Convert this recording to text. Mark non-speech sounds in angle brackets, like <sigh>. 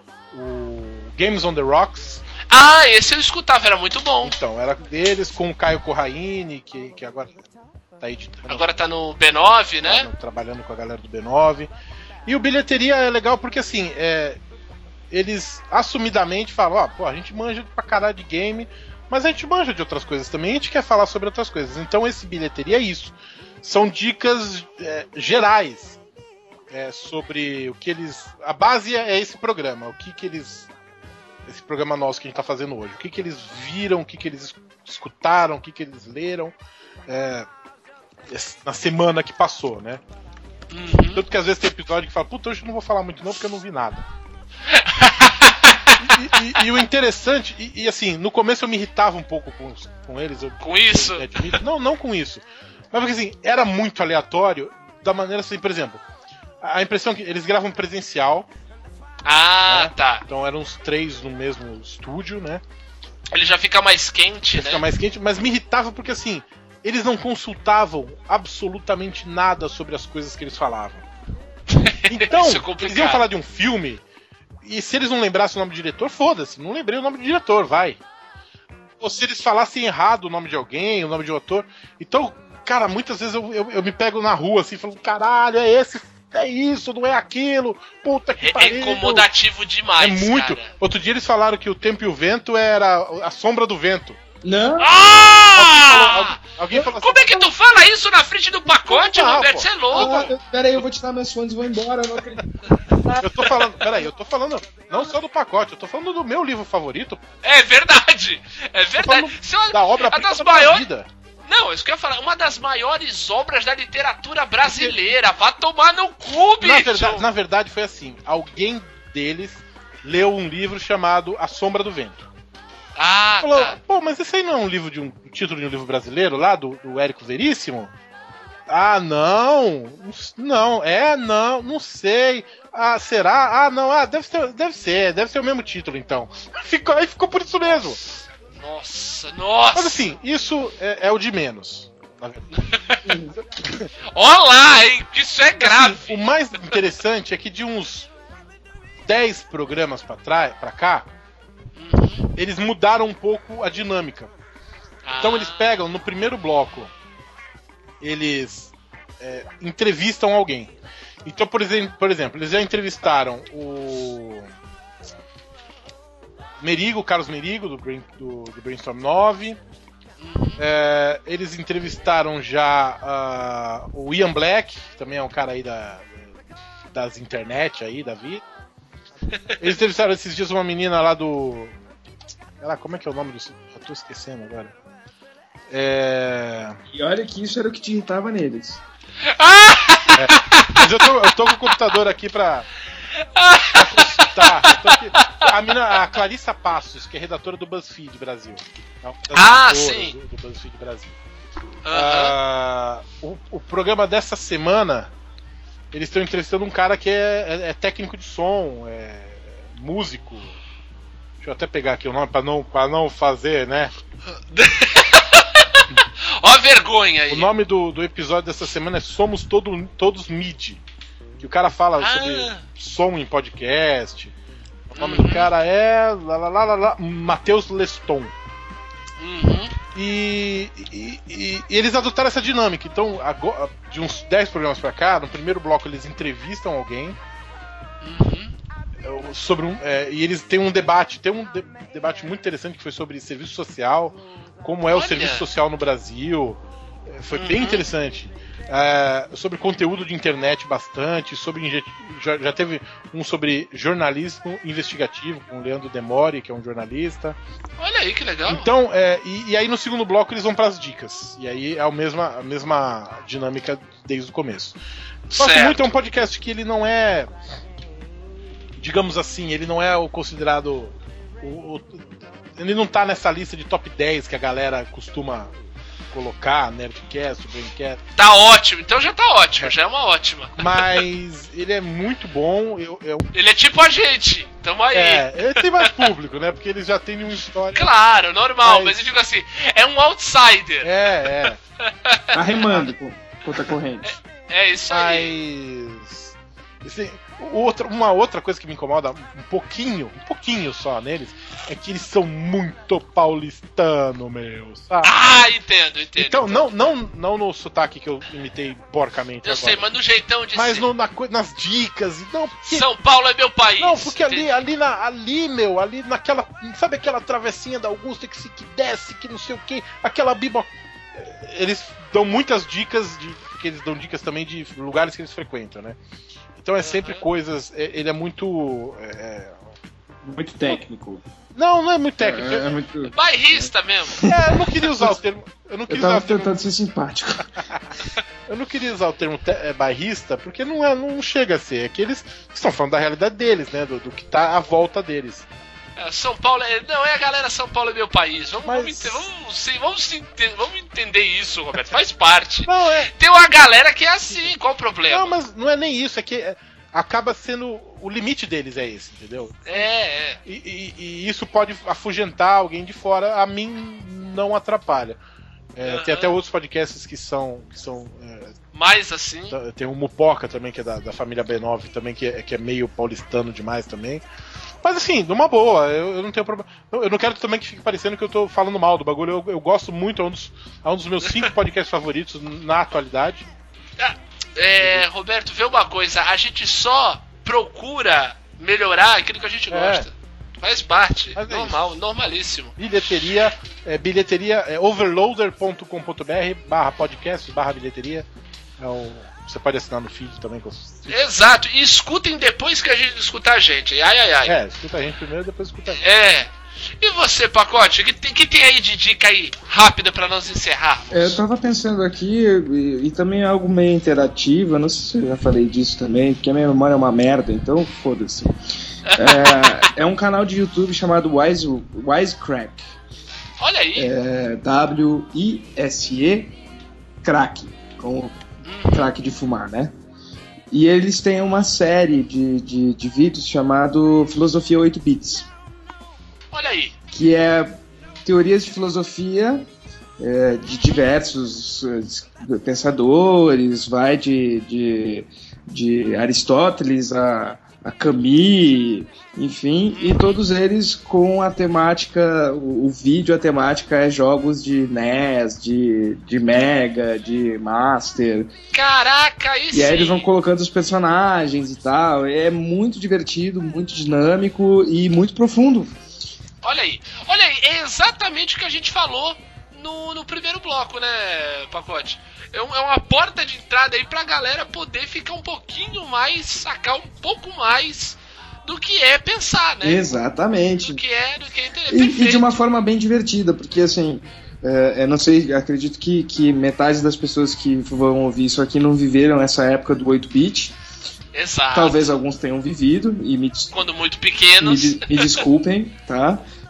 o Games on the Rocks. Ah, esse eu escutava, era muito bom. Então, era deles com o Caio Corraine, que, que agora tá editando. Agora tá no B9, né? Tá, trabalhando com a galera do B9. E o bilheteria é legal porque assim, é, eles assumidamente falam, ó, oh, pô, a gente manja pra caralho de game, mas a gente manja de outras coisas também, a gente quer falar sobre outras coisas. Então esse bilheteria é isso são dicas é, gerais. é, sobre o que eles. A base é esse programa, o que, que eles. Esse programa nosso que a gente tá fazendo hoje. O que, que eles viram, o que, que eles es- escutaram, o que, que eles leram é, na semana que passou, né? Uhum. Tanto que às vezes tem episódio que fala, puta, hoje eu não vou falar muito não porque eu não vi nada. <laughs> E, e- e o interessante, e, e assim, no começo eu me irritava um pouco com, com eles. Eu, Com isso? eu admito. Não, não com isso. Mas porque assim, era muito aleatório, da maneira assim, por exemplo, a impressão que eles gravam presencial, Ah, É. tá. então eram os três no mesmo estúdio, né? Ele já fica mais quente, né? Fica mais quente, mas me irritava porque assim, eles não consultavam absolutamente nada sobre as coisas que eles falavam. <laughs> Então, é eles iam falar de um filme, e se eles não lembrassem o nome do diretor, foda-se, não lembrei o nome do diretor, vai. Ou se eles falassem errado o nome de alguém, o nome de um autor. Então, cara, muitas vezes eu, eu, eu me pego na rua assim, falando, caralho, é esse, é isso, não é aquilo, puta que É, é pariu. incomodativo É demais. muito. cara. Outro dia eles falaram que o tempo e o vento era a sombra do vento. Não, Ah! Alguém, alguém falou assim, Como é que tu fala isso na frente do pacote, Ah, Roberto? Você é louco. ah, eu- pera aí, eu vou tirar meus fones e vou embora, eu não acredito. Eu tô falando, peraí, eu tô falando não só do pacote, eu tô falando do meu livro favorito, É verdade. É verdade. é da obra a das maiores. Não, isso que eu ia falar. Uma das maiores obras da literatura brasileira. Vá tomar no cu, bicho. Na verdade, na verdade foi assim, alguém deles leu um livro chamado A Sombra do Vento. Ah, Falou, tá. pô, mas esse aí não é um livro de um um título de um livro brasileiro lá, do, do Érico Veríssimo? Ah, não, não, é, não, não sei. Ah, será? Ah, não, ah, deve ser, deve ser, deve ser o mesmo título então. <laughs> Ficou, aí ficou por isso mesmo. Nossa, nossa. Mas assim, isso é, é o de menos. na verdade. <laughs> Ó lá, hein? Isso é grave. Assim, o mais interessante é que de uns 10 programas pra, trás, pra cá, Uhum. eles mudaram um pouco a dinâmica. Então Ah, eles pegam no primeiro bloco, eles é, entrevistam alguém. Então, por exemplo, por exemplo, eles já entrevistaram o Merigo, Carlos Merigo, do, Brain- do- do Brainstorm 9. Uhum. É, eles entrevistaram já ah, o Ian Black, que também é um cara aí da, das internet aí, da vida. <laughs> Eles entrevistaram esses dias uma menina lá do. Ela, como é que é o nome do. Eu tô esquecendo agora. É. E olha que isso era o que te irritava neles. <laughs> Mas eu tô, eu tô com o computador aqui pra. pra <laughs> consultar. Eu tô aqui- A, mina, a Clarissa Passos, que é redatora do BuzzFeed Brasil. É Ah, sim. Do, do BuzzFeed Brasil. Aham. Ah, o, o programa dessa semana, eles estão entrevistando um cara que é, é- é técnico de som, é músico. Deixa eu até pegar aqui o nome pra não, pra não fazer, né? <laughs> Ó a vergonha aí. O nome do, do episódio dessa semana é Somos Todo, Todos Mid. Que o cara fala Ah. sobre som em podcast. O nome Uhum. do cara é. Lá, lá, lá, lá, Matheus Leston. Uhum. E, e- e- e eles adotaram essa dinâmica. Então, agora, de uns 10 programas pra cá, no primeiro bloco eles entrevistam alguém Uhum. é, sobre um, é, e eles têm um debate. Tem um de- debate muito interessante que foi sobre serviço social, como é o Olha. serviço social no Brasil. Foi bem Uhum. interessante. É, sobre conteúdo de internet bastante, sobre já, já teve um sobre jornalismo investigativo com o Leandro Demore, que é um jornalista. Olha aí que legal. Então, é, e, e aí no segundo bloco eles vão para as dicas. E aí é a mesma, a mesma dinâmica desde o começo. Gosto certo. muito, é um podcast que ele não é. Digamos assim, ele não é o considerado. o- o- ele não tá nessa lista de top 10 que a galera costuma colocar, Nerdcast, Braincast. Tá ótimo, então já tá ótimo, já é uma ótima. Mas ele é muito bom. Eu, eu, Ele é tipo a gente, tamo aí. é, ele tem mais público, né? Porque eles já têm uma história. Claro, normal, Mas- mas eu digo assim, é um outsider. É, é. Remando com- contra a corrente. É isso aí. Mas. assim, outra, uma outra coisa que me incomoda um pouquinho, um pouquinho só neles, é que eles são muito paulistano, meu, sabe? Ah, entendo, entendo. então, não, não, não no sotaque que eu imitei porcamente Eu agora. sei, mas no jeitão de mas ser. no- na nas dicas. Não, porque, São Paulo é meu país. não, porque ali, ali, na, ali, meu, ali naquela. Sabe aquela travessinha da Augusta que se que desce, que não sei o que, aquela biba. Eles dão muitas dicas de. Porque eles dão dicas também de lugares que eles frequentam, né? Então é sempre coisas. é- ele é muito. é, Muito técnico. Não, não é muito técnico. É, é muito... Bairrista mesmo. É, eu não queria usar o termo. Eu não Eu queria usar tava o termo, tentando ser simpático. <laughs> eu não queria usar o termo te- é, bairrista, porque não, é, não chega a ser. É que eles estão falando da realidade deles, né? Do, do que tá à volta deles. São Paulo é. Não, é a galera São Paulo é meu país. Vamos, Mas- vamos, vamos, vamos, se ente- vamos entender isso, Roberto. Faz parte. Não, é. Tem uma galera que é assim, qual o problema? Não, mas não é nem isso, é que é, acaba sendo. O limite deles é esse, entendeu? É, é. E, e- e isso pode afugentar alguém de fora, a mim não atrapalha. É, Tem Aham. até outros podcasts que são. Que são é, Mais assim. tá- tem o Mupoca também, que é da, da família B9 também, que é, que é meio paulistano demais também. Mas assim, numa boa, eu, eu não tenho problema. Eu eu não quero também que fique parecendo que eu tô falando mal do bagulho. Eu, eu gosto muito, é um dos, é um dos meus cinco <laughs> podcasts favoritos na atualidade. É, Roberto, vê uma coisa, a gente só procura melhorar aquilo que a gente É. gosta. Faz parte. Mas é Normal, normalíssimo. Bilheteria, é, bilheteria, é overloader.com.br barra podcast, barra bilheteria. É um- você pode assinar no feed também. Com, Exato. E escutem depois que a gente escutar a gente. Ai, ai, ai. é, escuta a gente primeiro, depois escuta a gente. É. E você, Pacote, que tem, que tem aí de dica aí rápida pra nós encerrarmos? É, eu tava pensando aqui, e, e também é algo meio interativo, eu não sei se eu já falei disso também, porque a minha memória é uma merda, então foda-se. É, é um canal de YouTube chamado Wise, Wisecrack. Olha aí. É, W-I-S-E crack, com crack de fumar, né? E eles têm uma série de, de, de vídeos chamado Filosofia 8 Bits. Olha aí. que é teorias de filosofia é, de diversos eh, pensadores, vai de, de, de Aristóteles a, a Camus, enfim, e todos eles com a temática, o, o vídeo, a temática é jogos de NES, de, de Mega, de Master, Caraca, aí e aí eles vão colocando os personagens e tal, é muito divertido, muito dinâmico e muito profundo. Olha aí. Olha aí, é exatamente o que a gente falou no, no primeiro bloco, né, Pacote? É, é uma porta de entrada aí pra galera poder ficar um pouquinho mais, sacar um pouco mais do que é pensar, né? Exatamente. Do que é, do que é entender. E, e de uma forma bem divertida, porque assim, é, eu não sei, acredito que, que metade das pessoas que vão ouvir isso aqui não viveram essa época do 8-bit. Exato. Talvez alguns tenham vivido, e me, Quando muito me, pequenos. de- me desculpem, tá? <laughs>